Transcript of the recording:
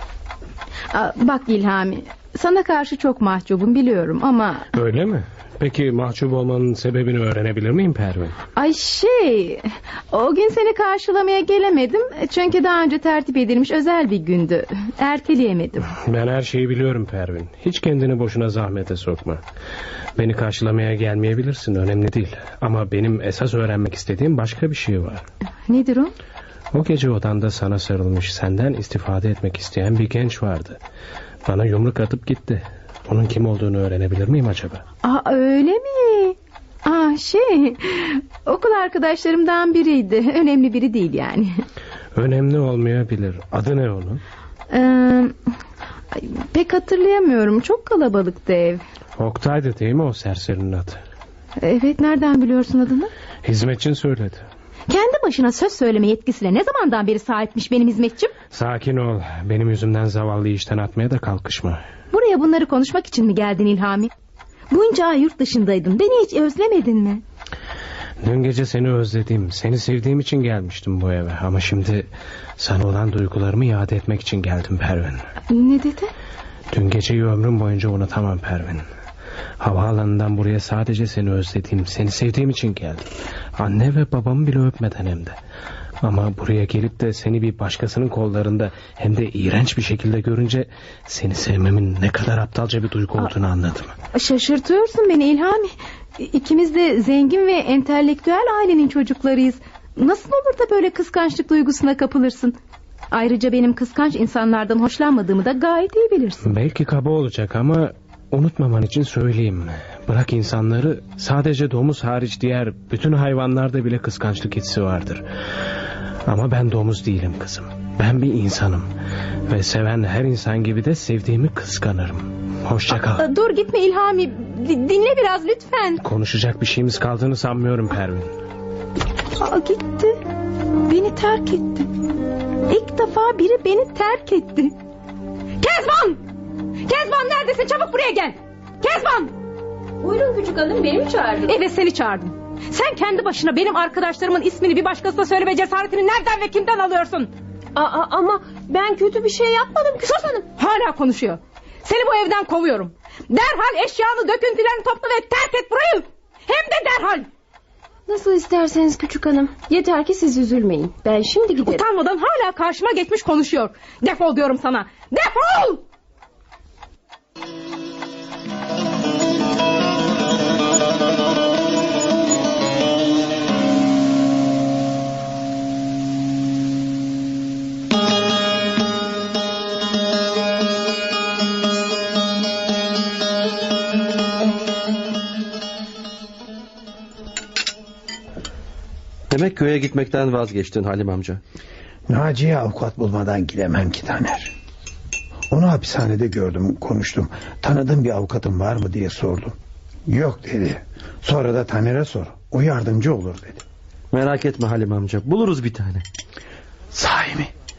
Aa, bak İlhami. Sana karşı çok mahcubum biliyorum ama... Öyle mi? Peki mahcup olmanın sebebini öğrenebilir miyim Pervin? Ay şey... O gün seni karşılamaya gelemedim. Çünkü daha önce tertip edilmiş özel bir gündü. Erteleyemedim. Ben her şeyi biliyorum Pervin. Hiç kendini boşuna zahmete sokma. Beni karşılamaya gelmeyebilirsin önemli değil. Ama benim esas öğrenmek istediğim başka bir şey var. Nedir o? O gece odanda sana sarılmış senden istifade etmek isteyen bir genç vardı. Bana yumruk atıp gitti. Onun kim olduğunu öğrenebilir miyim acaba? Aa öyle mi? Aa şey... Okul arkadaşlarımdan biriydi. Önemli biri değil yani. Önemli olmayabilir. Adı ne onun? Ee, pek hatırlayamıyorum. Çok kalabalıktı ev. Oktay'dı değil mi o serserinin adı? Evet nereden biliyorsun adını? Hizmetçin söyledi. Kendi başına söz söyleme yetkisine ne zamandan beri sahipmiş benim hizmetçim? Sakin ol. Benim yüzümden zavallıyı işten atmaya da kalkışma. Buraya bunları konuşmak için mi geldin İlhami? Bunca ay yurt dışındaydın. Beni hiç özlemedin mi? Dün gece seni özledim. Seni sevdiğim için gelmiştim bu eve. Ama şimdi sana olan duygularımı iade etmek için geldim Pervin. Ne dedi? Dün geceyi ömrüm boyunca unutamam Pervin. Havaalanından buraya sadece seni özlediğim, seni sevdiğim için geldim. Anne ve babamı bile öpmeden hem de. Ama buraya gelip de seni bir başkasının kollarında hem de iğrenç bir şekilde görünce seni sevmemin ne kadar aptalca bir duygu olduğunu anladım. Şaşırtıyorsun beni İlhami. ikimiz de zengin ve entelektüel ailenin çocuklarıyız. Nasıl olur da böyle kıskançlık duygusuna kapılırsın? Ayrıca benim kıskanç insanlardan hoşlanmadığımı da gayet iyi bilirsin. Belki kaba olacak ama unutmaman için söyleyeyim. Bırak insanları sadece domuz hariç diğer bütün hayvanlarda bile kıskançlık hissi vardır. Ama ben domuz değilim kızım. Ben bir insanım. Ve seven her insan gibi de sevdiğimi kıskanırım. Hoşça kal. Aa, Dur gitme İlhami. Di- Dinle biraz lütfen. Konuşacak bir şeyimiz kaldığını sanmıyorum Pervin. Aa, gitti. Beni terk etti. İlk defa biri beni terk etti. Kezban! Kezban neredesin? Çabuk buraya gel. Kezban! Buyurun küçük hanım beni mi çağırdın? Evet seni çağırdım. Sen kendi başına benim arkadaşlarımın ismini bir başkasına söyleme cesaretini nereden ve kimden alıyorsun? Aa, ama ben kötü bir şey yapmadım küçük hanım. Hala konuşuyor. Seni bu evden kovuyorum. Derhal eşyanı döküntülerini topla ve terk et burayı. Hem de derhal. Nasıl isterseniz küçük hanım. Yeter ki siz üzülmeyin. Ben şimdi giderim. Utanmadan hala karşıma geçmiş konuşuyor. Defol diyorum sana. Defol! Demek köye gitmekten vazgeçtin Halim amca. Naciye avukat bulmadan gidemem ki Taner. Onu hapishanede gördüm konuştum. Tanıdığın bir avukatın var mı diye sordum. Yok dedi. Sonra da Taner'e sor. O yardımcı olur dedi. Merak etme Halim amca buluruz bir tane. Sahi mi?